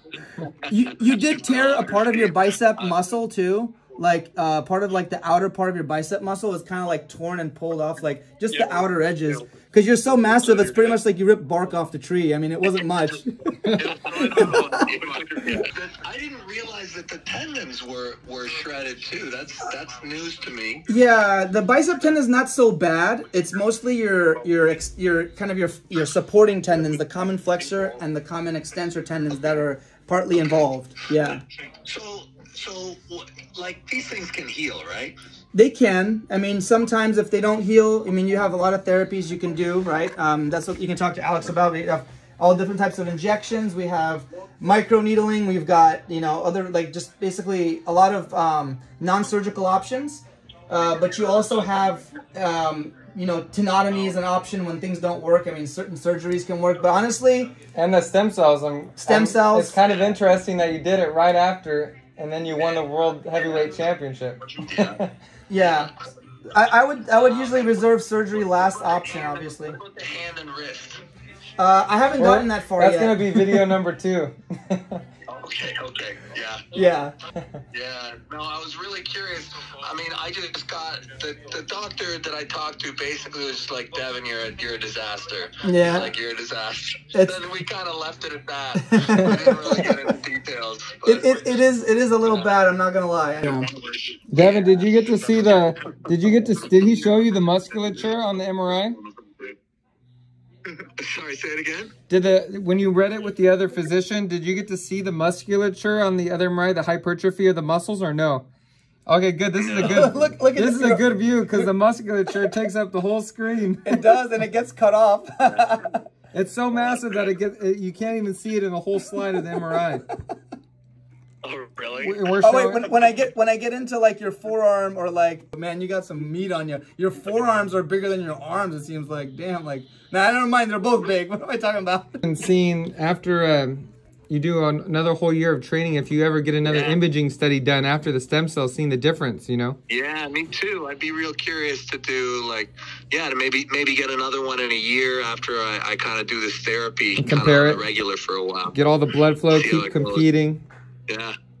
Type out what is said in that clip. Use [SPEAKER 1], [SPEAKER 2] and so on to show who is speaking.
[SPEAKER 1] You you did tear a part of your bicep muscle too. Like uh, part of like the outer part of your bicep muscle is kind of like torn and pulled off, like just the outer edges. Because you're so massive, it's pretty much like you ripped bark off the tree. I mean, it wasn't much.
[SPEAKER 2] I didn't realize that the tendons were were shredded too. That's that's news to me.
[SPEAKER 1] Yeah, the bicep tendon is not so bad. It's mostly your your ex, your kind of your your supporting tendons, the common flexor and the common extensor tendons that are partly involved. Yeah,
[SPEAKER 2] So so like these things can heal, right?
[SPEAKER 1] they can. I mean, sometimes if they don't heal, I mean, you have a lot of therapies you can do, right? Um, that's what you can talk to Alex about. We have all different types of injections. We have micro needling. We've got you know other like just basically a lot of um, non-surgical options. Uh, but you also have um, you know tenotomy is an option when things don't work. I mean, certain surgeries can work, but honestly,
[SPEAKER 3] And the stem cells. I'm,
[SPEAKER 1] Stem
[SPEAKER 3] I'm-
[SPEAKER 1] cells.
[SPEAKER 3] It's kind of interesting that you did it right after, and then you won the world heavyweight championship.
[SPEAKER 1] yeah. I, I would I would usually reserve surgery last option, obviously.
[SPEAKER 2] Hand and wrist.
[SPEAKER 1] Uh, I haven't gotten that far
[SPEAKER 3] That's
[SPEAKER 1] yet.
[SPEAKER 3] That's gonna be video number two.
[SPEAKER 2] Okay, okay, yeah.
[SPEAKER 1] yeah.
[SPEAKER 2] Yeah, no, I was really curious. I mean, I just got the, the doctor that I talked to basically was just like, Devon, you're a, you're a disaster.
[SPEAKER 1] Yeah.
[SPEAKER 2] Like, you're a disaster.
[SPEAKER 1] It's-
[SPEAKER 2] then we kind of left it at that. we didn't really get into details. But
[SPEAKER 1] It, it, it is it is a little bad. I'm not gonna lie. I know.
[SPEAKER 3] Devon, did you get to see the? Did you get to? Did he show you the musculature on the MRI?
[SPEAKER 2] Sorry, say it again?
[SPEAKER 3] Did the when you read it with the other physician? Did you get to see the musculature on the other MRI, the hypertrophy of the muscles, or no? Okay, good. This is a good.
[SPEAKER 1] Look- look at
[SPEAKER 3] this
[SPEAKER 1] this.
[SPEAKER 3] is a good view because the musculature takes up the whole screen.
[SPEAKER 1] It does, and it gets cut off.
[SPEAKER 3] It's so massive that it get it, you can't even see it in the whole slide of the MRI.
[SPEAKER 2] Oh, really?
[SPEAKER 3] We- We're
[SPEAKER 1] oh wait, when, when I get when I get into like your forearm or like man, you got some meat on you. Your forearms are bigger than your arms. It seems like damn. Like nah, I don't mind. They're both big. What am I talking about?
[SPEAKER 3] and seeing after um, you do an- another whole year of training, if you ever get another
[SPEAKER 2] Yeah.
[SPEAKER 3] imaging study done after the stem cells, seeing the difference, you know.
[SPEAKER 2] Yeah, me too. I'd be real curious to do like, yeah, to maybe maybe get another one in a year after I, I kind of do this therapy kind of
[SPEAKER 3] Compare
[SPEAKER 2] on the
[SPEAKER 3] it.
[SPEAKER 2] regular for a while.
[SPEAKER 3] Get all the blood flow,
[SPEAKER 2] See
[SPEAKER 3] keep
[SPEAKER 2] it goes.
[SPEAKER 3] competing.
[SPEAKER 2] Yeah.